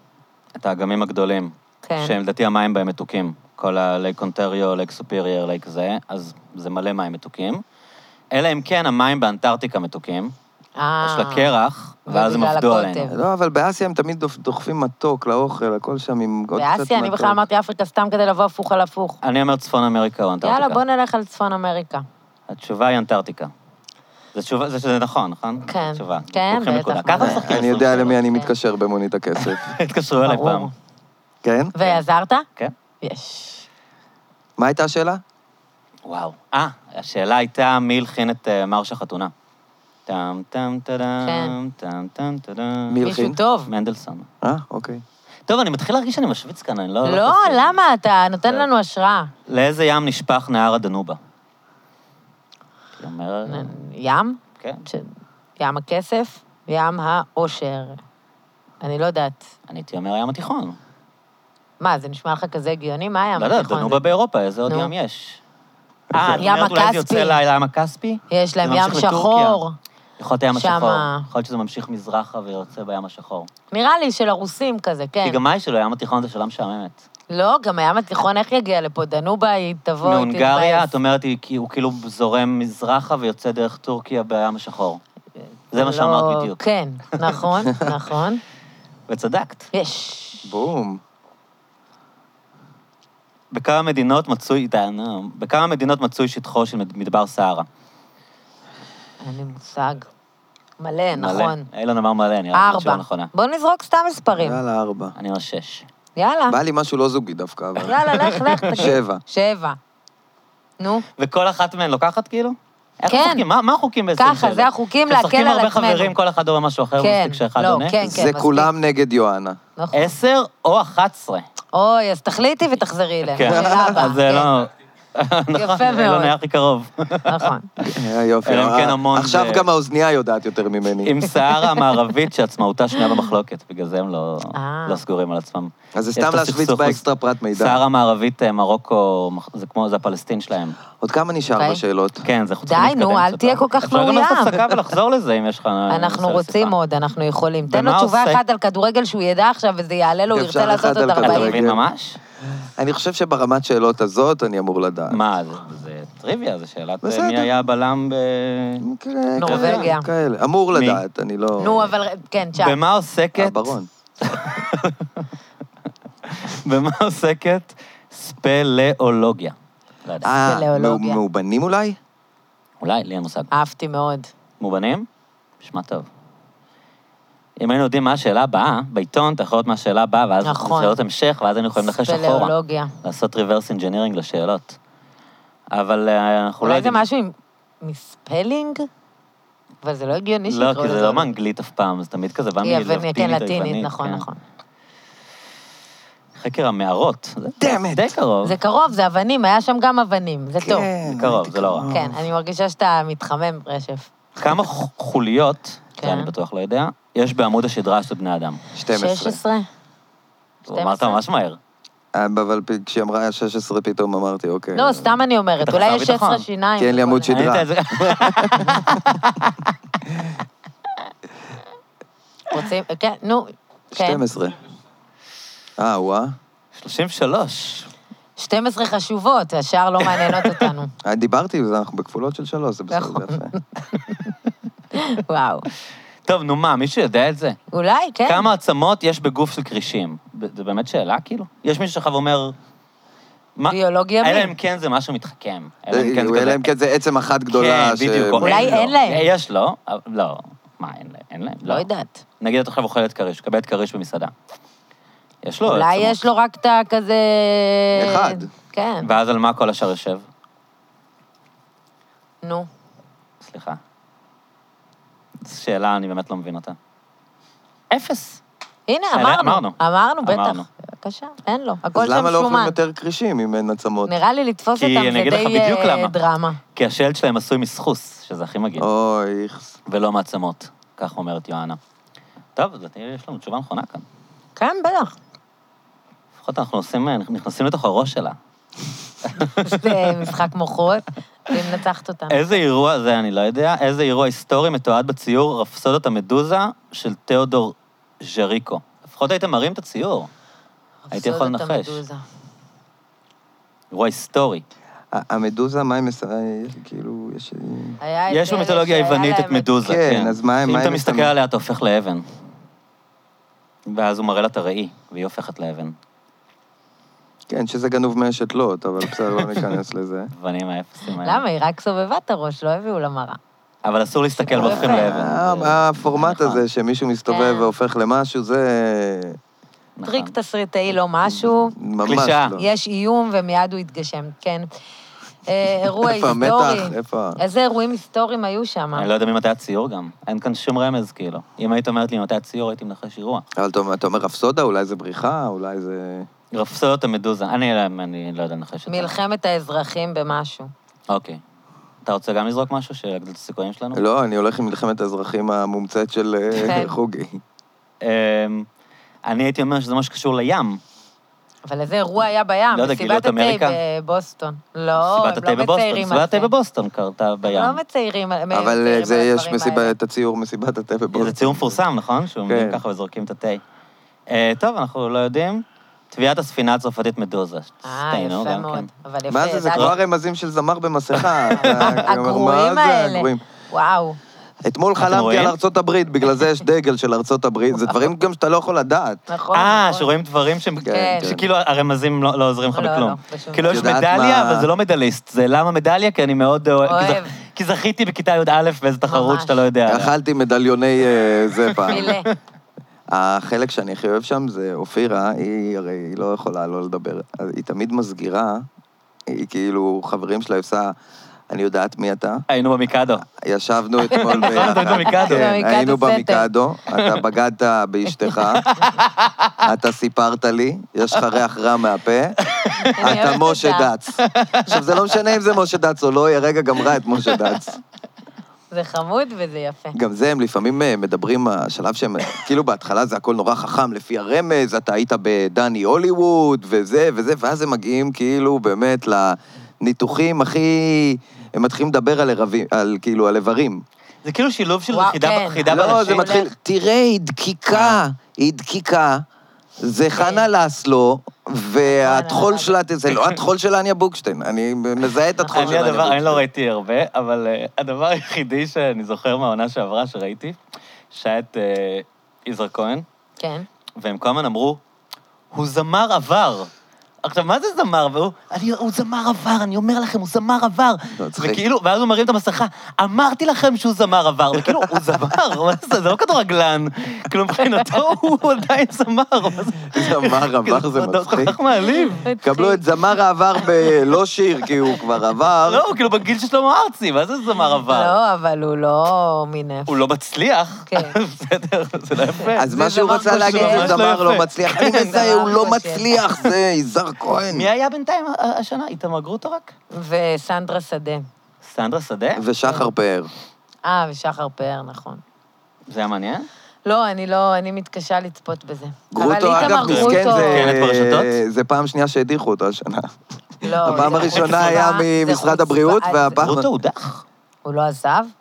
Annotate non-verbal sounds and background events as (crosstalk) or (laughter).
את האגמים הגדולים, כן. שהם לדעתי המים בהם מתוקים. כל הלייק אונטריו, לייק סופירייר, לייק זה, אז זה מלא מים מתוקים. אלא אם כן המים באנטארקטיקה מתוקים, אה, יש לה קרח, ואז הם ובגלל עבדו הקוטב. עלינו. לא, אבל באסיה הם תמיד דופ- דוחפים מתוק לאוכל, הכל שם עם עוד קצת מתוק. באסיה אני בכלל אמרתי אפריקה סתם כדי לבוא הפוך על הפוך. אני אומר צפון אמריקה או אנטארקטיקה. יאללה, בוא נלך על צפון אמריקה. כן. התשובה היא אנטארקטיקה. זו תשובה, זה שזה נכון, נכון? כן. התשובה. כן, לוקחים בטח, נקודה. מה ככה זה? משחקים. אני יודע למי אני כן. מתקשר במונית (laughs) הכסף. התקשרו אליי ברור. פעם. כן? ועזרת? כן. יש. מה הייתה השאלה? וואו. אה, השאלה הייתה מי הלחין את אה, מרש החתונה. טם טם טם כן. טם טם טם. מי הלחין? מישהו טוב. מנדלסון. אה, אוקיי. טוב, אני מתחיל להרגיש שאני משוויץ כאן, אני לא... לא, כזה. למה? אתה נותן זה- לנו השראה. לאיזה ים נשפך נהר הדנובה? היא אומרת, ים? כן, ש- ים הכסף? ים האושר. אני לא יודעת. אני הייתי אומר הים התיכון. מה, זה נשמע לך כזה הגיוני? מה הים לא יודעת, התיכון? דנובה זה- באירופה, איזה עוד נו. ים יש? אה, את ים אומרת אולי זה הכספי. יוצא לים הכספי? יש להם זה ים ממשיך שחור. לטורקיה. יכול להיות הים שמה. השחור. יכול להיות שזה ממשיך מזרחה ויוצא בים השחור. נראה לי של הרוסים כזה, כי כן. גם מה יש לו, הים התיכון זה שאלה משעממת. לא, גם הים התיכון, איך יגיע לפה? דנובה, היא תבוא, היא תתבאס. מהונגריה, את אומרת, היא כי- הוא כאילו זורם מזרחה ויוצא דרך טורקיה בים השחור. זה מה לא, שאמרת בדיוק. (laughs) כן, נכון, נכון. וצדקת. יש. בום. בכמה מדינות מצוי, די, נו, בכמה מדינות מצוי שטחו של מד- מדבר סהרה? אין לי מושג. מלא, מלא. נכון. אילון אמר מלא, נראה לי ארבע. התשובה נכונה. בוא נזרוק סתם מספרים. יאללה, ארבע. אני אומר שש. יאללה. בא לי משהו לא זוגי דווקא, אבל... אה. יאללה, לך, (laughs) לך, תגיד. שבע. שבע. נו, וכל אחת מהן לוקחת כאילו? איך כן. משחקים? מה מה החוקים בעצם? ככה, של- זה החוקים להקל כשמשחקים על הרבה עצמנו. חברים, כל אחד אומר משהו אחר, כן, ומספיק שאחד לא, עונה? כן. זה מספיק. כולם (laughs) נגד יוהנה. נכון. עשר או אחת עשרה. אוי, אז תחליטי ותחזרי אליהם. כן. שאלה הבאה. אז זה לא... נכון, כן. יפה זה לא מאוד. נהיה הכי קרוב. נכון. אה, יופי. אלא אם אה, כן המון עכשיו זה- גם האוזנייה יודעת יותר ממני. עם סהרה המערבית שעצמאותה שנויה במחלוקת, בגלל זה הם לא, אה. לא סגורים על עצמם. אז זה יש סתם את להשוויץ הסכסוך באקסטרה פרט מס- מידע. סהרה המערבית, אה, מרוקו, מח- זה כמו, זה הפלסטין שלהם. עוד כמה נשאר אוקיי. בשאלות? כן, אז אנחנו די, צריכים להתקדם נו, אל קצת, תהיה לא? כל כך אפשר גם לעשות מאוים. הפסקה ולחזור לזה, אם יש לך... אנחנו נושא רוצים לשיחה. עוד, אנחנו יכולים. תן לו ומה תשובה עושה- אחת על כדורגל שהוא ידע עכשיו וזה יעלה לו, הוא אפשר ירצה לעשות אחד על עוד אתה כדורגל. 40. מבין ממש? אני חושב שברמת שאלות הזאת אני אמור לדעת. מה, זה- זה טריוויה, זו שאלת בסדר. אה, מי היה הבלם ב... כן, כאלה- נורבגיה. כאלה. אמור מי? לדעת, אני לא... נו, אבל כן, צ'אק. במה עוסקת... הברון. במה עוסקת ספלאולוגיה? לא יודע. אה, ספלאולוגיה. מאו- מאובנים אולי? אולי, לי אין מושג. אהבתי מאוד. מובנים? נשמע טוב. אם היינו יודעים מה השאלה הבאה, בעיתון אתה יכול לראות מה השאלה הבאה, ואז נכון. שאלות המשך, ואז היינו יכולים לנחש אחורה. ספלאולוגיה. לעשות reverse engineering לשאלות. אבל אה, אנחנו לא אולי זה יודעים... משהו עם מספלינג? אבל זה לא הגיוני לא, שיקראו כי לזה. זה לא מאנגלית אף פעם, זה תמיד כזה בא היא מלטינית, אבל- כן, היוונית, לטינית, נכון, כן. נכון. חקר המערות. זה Damn it. די קרוב. זה קרוב, זה אבנים, היה שם גם אבנים, זה טוב. כן, זה קרוב, הייתי זה לא רע. קרוב. כן, אני מרגישה שאתה מתחמם, רשף. כמה ח- חוליות, כן. זה אני בטוח לא יודע, יש בעמוד השדרה של בני אדם. 12. 16? הוא אמרת 12? ממש מהר. אה, אבל פ- כשהיא אמרה 16 פתאום אמרתי, כן. אוקיי. לא, סתם אני אומרת, אתה אולי חסר יש 16 ביטחון. שיניים. כי אין כן, לי וכל עמוד זה. שדרה. אני יודע, זה- (laughs) רוצים, כן, נו, כן. 12. אה, וואה. 33. 12 חשובות, השאר לא מעניינות (laughs) אותנו. אה, דיברתי עם זה, אנחנו בכפולות של שלוש, זה בסדר, נכון. זה יפה. וואו. טוב, נו מה, מישהו יודע את זה? אולי, כן. כמה עצמות יש בגוף של כרישים? ב- זה באמת שאלה, כאילו? יש מישהו שעכשיו אומר... מה- ביולוגיה אלא מין. אם כן זה משהו מתחכם. אלא אם כן זה עצם אחת גדולה. כן, בדיוק. ש- או אולי לו. אין להם. יש לו, אבל לא. מה, אין להם? אין להם? לא יודעת. נגיד את עכשיו אוכלת כריש, מקבלת כריש במסעדה. יש לו אולי לא, עצמות. יש לו רק את הכזה... אחד. כן, ואז על מה כל השאר יושב? נו. סליחה. זו שאלה, אני באמת לא מבין אותה. אפס. הנה, אה, אמרנו. אמרנו. אמרנו. אמרנו, אמרנו. בטח. בבקשה, אין לו. הכל אז שם למה לא אוכלים שומן. יותר כרישים אם אין עצמות? נראה לי לתפוס כי אותם אני זה אגיד לך די בדיוק אה, למה. דרמה. כי השלד שלהם עשוי מסחוס, שזה הכי מגעיל, אוי, איכס. ולא מעצמות, כך אומרת יואנה. טוב, לדעתי יש לנו תשובה נכונה כאן. כן, בטח. לפחות אנחנו עושים, אה, נכנסים לתוך הראש שלה. זה אה, משחק מוחות, והיא מנצחת אותנו. איזה אירוע, זה אני לא יודע, איזה אירוע היסטורי מתועד בציור רפסודת המדוזה של תיאודור ז'ריקו. לפחות הייתם מראים את הציור. הייתי יכול סודת לנחש. המדוזה. אירוע היסטורי. ה- המדוזה, מה היא מסמלת? כאילו, יש... היה את יש אלה במיתולוגיה שהיה היוונית את להם מדוזה, כן, כן. אז מה- מה אם הם אתה מסתמ- מסתכל עליה, אתה הופך לאבן. ואז הוא מראה לה את הראי, והיא הופכת לאבן. כן, שזה גנוב מאשת לוט, אבל בסדר, לא (laughs) ניכנס לזה. בנים האפסים האלה. למה? היא רק סובבה את הראש, לא הביאו לה מראה. אבל אסור להסתכל סיפור והופכים אה, יפה. לאבן. אה, ה- הפורמט נכון, הזה שמישהו מסתובב לא כן. והופך למשהו, זה נכון. טריק תסריטאי לא משהו, ממש קלישאה. לא. יש איום ומיד הוא יתגשם, כן. אה, אירוע איפה המתח? היסטורי. איפה... ה- איזה אירועים היסטוריים היו שם? אני לא יודע ממתי הציור גם. אין כאן שום רמז, כאילו. אם היית אומרת לי ממתי הציור, הייתי מנחש אירוע. אבל אתה אומר- אתה אומר רפסודה, אולי זה בריחה, אולי זה... רפסודות המדוזה. אני לא- אני לא יודע לנחש את זה. מלחמת האזרחים במשהו. אוקיי. אתה רוצה גם לזרוק משהו שיגדיל את הסיכויים שלנו? לא, אני הולך עם מלחמת האזרחים המומצאת של אה, כן. חוגי. אמ, אני הייתי אומר שזה משהו שקשור לים. אבל איזה אירוע היה בים, לא יודע, מסיבת גלילות אמריקה? התה בבוסטון. לא, מסיבת הם לא התה בבוסטון. מציירים על מסיבת זה. התה בבוסטון קרתה הם בים. לא מציירים על אבל מציירים אה, זה על יש הדברים מסיבה, האלה. את הציור מסיבת התה בבוסטון. זה ציור מפורסם, נכון? שעומדים כן. ככה וזורקים את התה. אה, טוב, אנחנו לא יודעים. טביעת הספינה הצרפתית מדוזה. אה, שתינו יפה גם כן. מאוד. אבל יפה, מה זה, זה ידעתי. כמו הרמזים של זמר (laughs) במסכה. אתה אומר, הגרועים מה זה האלה. הגרועים? וואו. אתמול אתם חלמתי רואים? על ארצות הברית, בגלל זה יש דגל של ארצות הברית. זה דברים גם שאתה לא יכול לדעת. נכון. אה, נכון. שרואים דברים שהם... כן, כן. שכאילו הרמזים לא לא עוזרים לך לא, לא, בכלום. בשום כאילו יש את יודעת מדליה, מה- אבל זה לא מדליסט. זה למה מדליה? כי אני מאוד אוהב... כי זכ- אוהב. כי זכיתי בכיתה י"א באיזו תחרות ממש. שאתה לא יודע. עליה. אכלתי מדליוני אה, זה פעם. פילה. החלק שאני הכי אוהב שם זה אופירה, היא הרי היא לא יכולה לא לדבר. אז היא תמיד מסגירה, היא כאילו, חברים שלה, היא עושה, אני יודעת מי אתה. היינו במיקאדו. ישבנו אתמול (laughs) ביחד. היינו במיקאדו. כן, היינו במיקאדו במיקאדו, אתה בגדת באשתך, אתה סיפרת לי, יש לך ריח רע מהפה, אוהבת אתה אותה. משה דץ. עכשיו, זה לא משנה אם זה משה דץ או לא, היא הרגע גמרה את משה דץ. זה חמוד וזה יפה. גם זה, הם לפעמים אה, מדברים, השלב שהם, כאילו בהתחלה זה הכל נורא חכם, לפי הרמז, אתה היית בדני הוליווד, וזה וזה, ואז הם מגיעים כאילו באמת לניתוחים הכי... הם מתחילים לדבר על ערבים, על כאילו, על איברים. זה כאילו שילוב של וואו, חידה כן. חידה לא, בראשית. זה מתחיל, הולך. תראה, היא דקיקה, היא דקיקה. כן. זה חנה לסלו, והטחול אבל- שלה, זה אה, לא הטחול של אניה בוקשטיין, אני מזהה את נכון. הטחול של אני אניה הדבר, בוקשטיין. אני לא ראיתי הרבה, אבל אה, הדבר היחידי שאני זוכר מהעונה שעברה שראיתי, שהיה את אה, יזהר כהן, כן. והם כל הזמן אמרו, הוא זמר עבר. עכשיו, מה זה זמר? והוא, אני, הוא זמר עבר, אני אומר לכם, הוא זמר עבר. לא, צחיק. וכאילו, ואז הוא מרים את המסכה, אמרתי לכם שהוא זמר עבר, וכאילו, הוא זמר, מה זה, זה לא כדורגלן. כאילו, מבחינתו הוא עדיין זמר. מה זה- זמר עבר זה כאילו, מצחיק. כל כך מעליב. קבלו את זמר העבר בלא שיר, כי הוא כבר עבר. לא, הוא כאילו בגיל של שלמה ארצי, מה זה זמר עבר? לא, אבל הוא לא מינף. הוא לא מצליח. כן. (laughs) בסדר, זה לא יפה. אז מה זה שהוא זמר רצה כושל. להגיד ממש זה לא זמר יפה. לא (laughs) מצליח. אני כן, מזהה, זמר הוא לא כושל. מצליח, זה יזהר כהן. מי היה בינתיים ה- ה- השנה? איתמר גרוטו רק? וסנדרה שדה. סנדרה שדה? ושחר פאר. אה, ושחר פאר, נכון. זה היה מעניין? לא, אני לא, אני מתקשה לצפות בזה. גרוטו, אבל אגב, איתמר מסכן, גרוטו- כן, את ברשתות? זה... זה פעם שנייה שהדיחו אותו השנה. לא, הפעם זה הראשונה חוצפה, היה זה ממשרד חוצפה. הבריאות, אז- והפעם... גרוטו הודח? הוא לא עזב?